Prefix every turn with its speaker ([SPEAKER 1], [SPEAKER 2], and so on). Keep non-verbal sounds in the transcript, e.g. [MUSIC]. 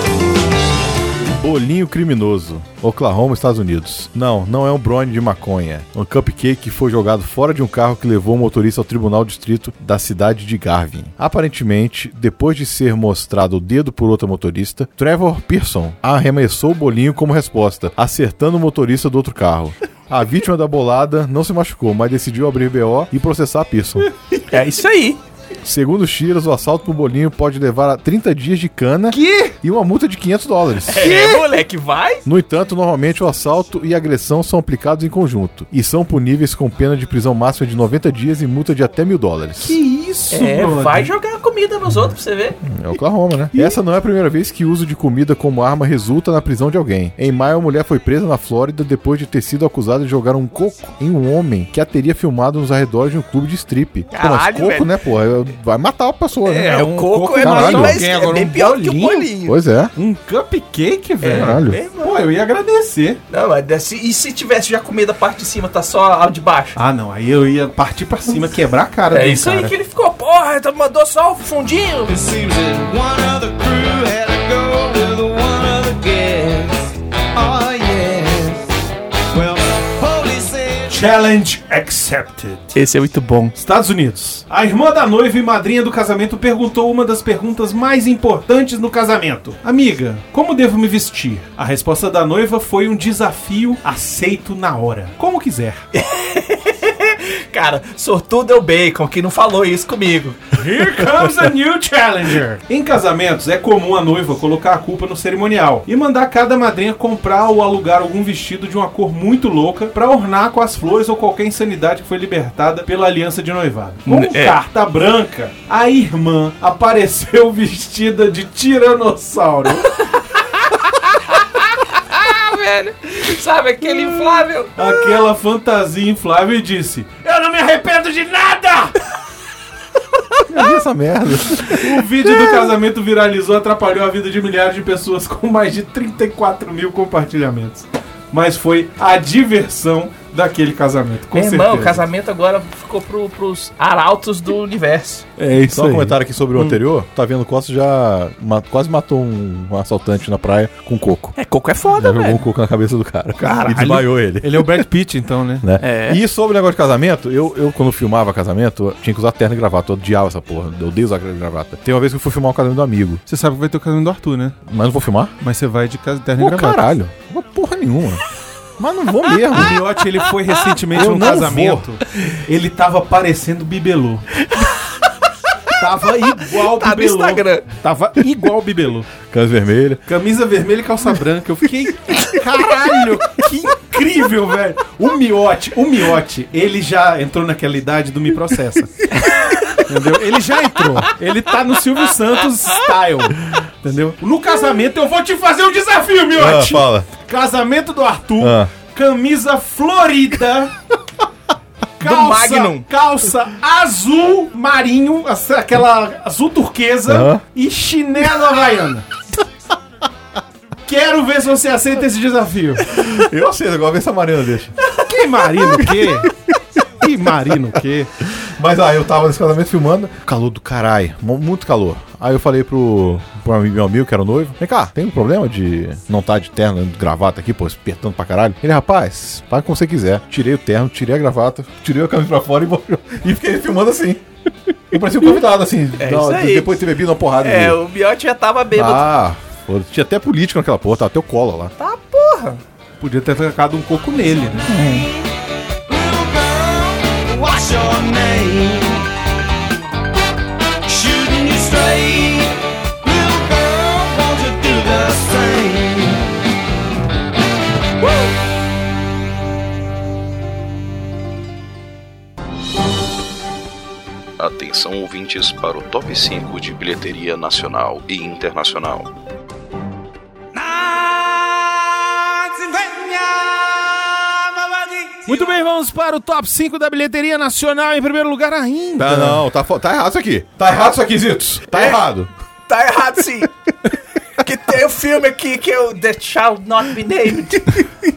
[SPEAKER 1] Bolinho criminoso. Oklahoma, Estados Unidos. Não, não é um brownie de maconha. Um cupcake que foi jogado fora de um carro que levou o motorista ao tribunal distrito da cidade de Garvin. Aparentemente, depois de ser mostrado o dedo por outra motorista, Trevor Pearson arremessou o bolinho como resposta, acertando o motorista do outro carro. A vítima da bolada não se machucou, mas decidiu abrir BO e processar a Pearson.
[SPEAKER 2] É isso aí.
[SPEAKER 1] Segundo Shiras, o assalto pro bolinho pode levar a 30 dias de cana
[SPEAKER 3] Que?
[SPEAKER 1] e uma multa de 500 dólares.
[SPEAKER 2] É, moleque, vai.
[SPEAKER 1] No entanto, normalmente o assalto e a agressão são aplicados em conjunto e são puníveis com pena de prisão máxima de 90 dias e multa de até mil dólares.
[SPEAKER 3] Que isso,
[SPEAKER 2] É,
[SPEAKER 3] brother?
[SPEAKER 2] vai jogar comida nos outros pra você ver.
[SPEAKER 1] É Oklahoma, né? Essa não é a primeira vez que o uso de comida como arma resulta na prisão de alguém. Em maio, uma mulher foi presa na Flórida depois de ter sido acusada de jogar um coco em um homem que a teria filmado nos arredores de um clube de strip. Pô, mas
[SPEAKER 2] Caralho,
[SPEAKER 1] coco,
[SPEAKER 2] velho.
[SPEAKER 1] né, porra? Vai matar a pessoa, né?
[SPEAKER 3] É, um coco é
[SPEAKER 1] caralho.
[SPEAKER 3] mais- Alguém agora um bolinho?
[SPEAKER 1] Pois é.
[SPEAKER 3] Um cupcake, velho?
[SPEAKER 1] Caralho.
[SPEAKER 2] Meu irmão.
[SPEAKER 3] Pô, eu ia agradecer.
[SPEAKER 2] Não, mas se- e se tivesse já comida a parte de cima, tá só a de baixo?
[SPEAKER 3] Ah, não. Aí eu ia partir pra cima, quebrar a cara
[SPEAKER 2] É
[SPEAKER 3] do
[SPEAKER 2] isso
[SPEAKER 3] cara.
[SPEAKER 2] aí que ele ficou, porra, então mandou só o fundinho.
[SPEAKER 4] It seems that one of the crew had to go with one of the guests. Oh yes. Well, the police said.
[SPEAKER 3] Challenge accepted.
[SPEAKER 2] Esse é muito bom.
[SPEAKER 3] Estados Unidos. A irmã da noiva e madrinha do casamento perguntou uma das perguntas mais importantes no casamento: Amiga, como devo me vestir? A resposta da noiva foi um desafio aceito na hora. Como quiser.
[SPEAKER 2] Cara, sortudo é o Bacon, que não falou isso comigo.
[SPEAKER 3] Here comes a new challenger. Em casamentos é comum a noiva colocar a culpa no cerimonial e mandar cada madrinha comprar ou alugar algum vestido de uma cor muito louca pra ornar com as flores ou qualquer insanidade que foi libertada pela aliança de noivado. Como
[SPEAKER 2] É.
[SPEAKER 3] carta branca, a irmã apareceu [LAUGHS] vestida de tiranossauro.
[SPEAKER 2] Ah, velho, sabe aquele inflável?
[SPEAKER 3] Aquela fantasia inflável e disse: Eu não me arrependo de nada!
[SPEAKER 1] Eu vi essa merda.
[SPEAKER 3] O vídeo do casamento viralizou, atrapalhou a vida de milhares de pessoas com mais de 34 mil compartilhamentos. Mas foi a diversão daquele casamento, com
[SPEAKER 2] Meu
[SPEAKER 3] certeza.
[SPEAKER 2] irmão, o casamento agora ficou pro, pros arautos do universo.
[SPEAKER 3] É isso
[SPEAKER 1] Só um comentário aqui sobre o anterior. Tá vendo, Costa já ma- quase matou um, um assaltante na praia com coco.
[SPEAKER 2] É, coco é
[SPEAKER 1] Já
[SPEAKER 2] foda,
[SPEAKER 1] jogou um coco na cabeça do cara.
[SPEAKER 3] Caralho.
[SPEAKER 1] E desmaiou ele.
[SPEAKER 3] Ele é o Brad Pitt, então, né?
[SPEAKER 1] né?
[SPEAKER 2] É.
[SPEAKER 1] E sobre o negócio de casamento, eu, eu quando filmava casamento, eu tinha que usar terno e gravata. Eu odiava essa porra. Eu odeio usar terno e gravata. Tem uma vez que eu fui filmar o casamento do amigo.
[SPEAKER 3] Você sabe que vai ter o casamento do Arthur, né?
[SPEAKER 1] Mas não vou filmar?
[SPEAKER 3] Mas você vai de casa terra
[SPEAKER 1] Pô, caralho. Não vou porra nenhuma. Mas não
[SPEAKER 3] [LAUGHS]
[SPEAKER 1] vou mesmo.
[SPEAKER 3] O Miotti, ele foi recentemente
[SPEAKER 1] Eu
[SPEAKER 3] num
[SPEAKER 1] não
[SPEAKER 3] casamento. Ele tava parecendo
[SPEAKER 1] [LAUGHS]
[SPEAKER 3] Bibelô. tava igual
[SPEAKER 2] Tá no
[SPEAKER 3] Bibelô.
[SPEAKER 2] Instagram.
[SPEAKER 3] Tava igual Bibelô.
[SPEAKER 1] Camisa vermelha.
[SPEAKER 3] Camisa vermelha e calça branca. Eu fiquei. Caralho, que incrível, velho. O miote, o miote, ele já entrou naquela idade do me processa. Entendeu? Ele já entrou. Ele tá no Silvio Santos style. Entendeu? No casamento eu vou te fazer um desafio,
[SPEAKER 1] Ah,
[SPEAKER 3] miote.
[SPEAKER 1] fala.
[SPEAKER 3] casamento do Arthur,
[SPEAKER 1] Ah.
[SPEAKER 3] camisa [LAUGHS] florida. Calça,
[SPEAKER 2] Magnum.
[SPEAKER 3] calça azul marinho, essa- aquela azul turquesa
[SPEAKER 1] Aham.
[SPEAKER 3] e chinelo havaiana. Quero ver se você aceita esse desafio.
[SPEAKER 1] Eu sei, agora vê se a Marina deixa.
[SPEAKER 3] Que marino que? Que marino que?
[SPEAKER 1] Mas aí eu tava nesse casamento filmando, calor do caralho, mu- muito calor. Aí eu falei pro, pro ami- meu amigo, que era o noivo, vem cá, tem um problema de não tá de terno, de gravata aqui, pô, espertando pra caralho? Ele, rapaz, faz como você quiser. Tirei o terno, tirei a gravata, tirei a camisa pra fora e, bo- [LAUGHS] e fiquei filmando assim. Eu parecia um convidado, assim,
[SPEAKER 2] [LAUGHS] É
[SPEAKER 1] da-
[SPEAKER 2] isso aí.
[SPEAKER 1] depois de ter bebido uma porrada.
[SPEAKER 2] É,
[SPEAKER 1] de-
[SPEAKER 2] o Biote já tava bêbado.
[SPEAKER 1] Ah, pô, tinha até político naquela porra, tava até o colo lá.
[SPEAKER 2] Tá, porra.
[SPEAKER 3] Podia ter tacado um coco nele, né?
[SPEAKER 4] Little girl, what's your name? Shooting you straight. Little girl, won't you do the same?
[SPEAKER 5] Atenção ouvintes para o top 5 de bilheteria nacional e internacional.
[SPEAKER 3] Muito bem, vamos para o top 5 da bilheteria nacional. Em primeiro lugar, ainda.
[SPEAKER 1] Tá, não, tá, fo- tá errado isso aqui. Tá errado isso aqui, Zitos. Tá errado.
[SPEAKER 2] Tá errado [LAUGHS] sim. que tem o filme aqui que é o The Child Not Be Named.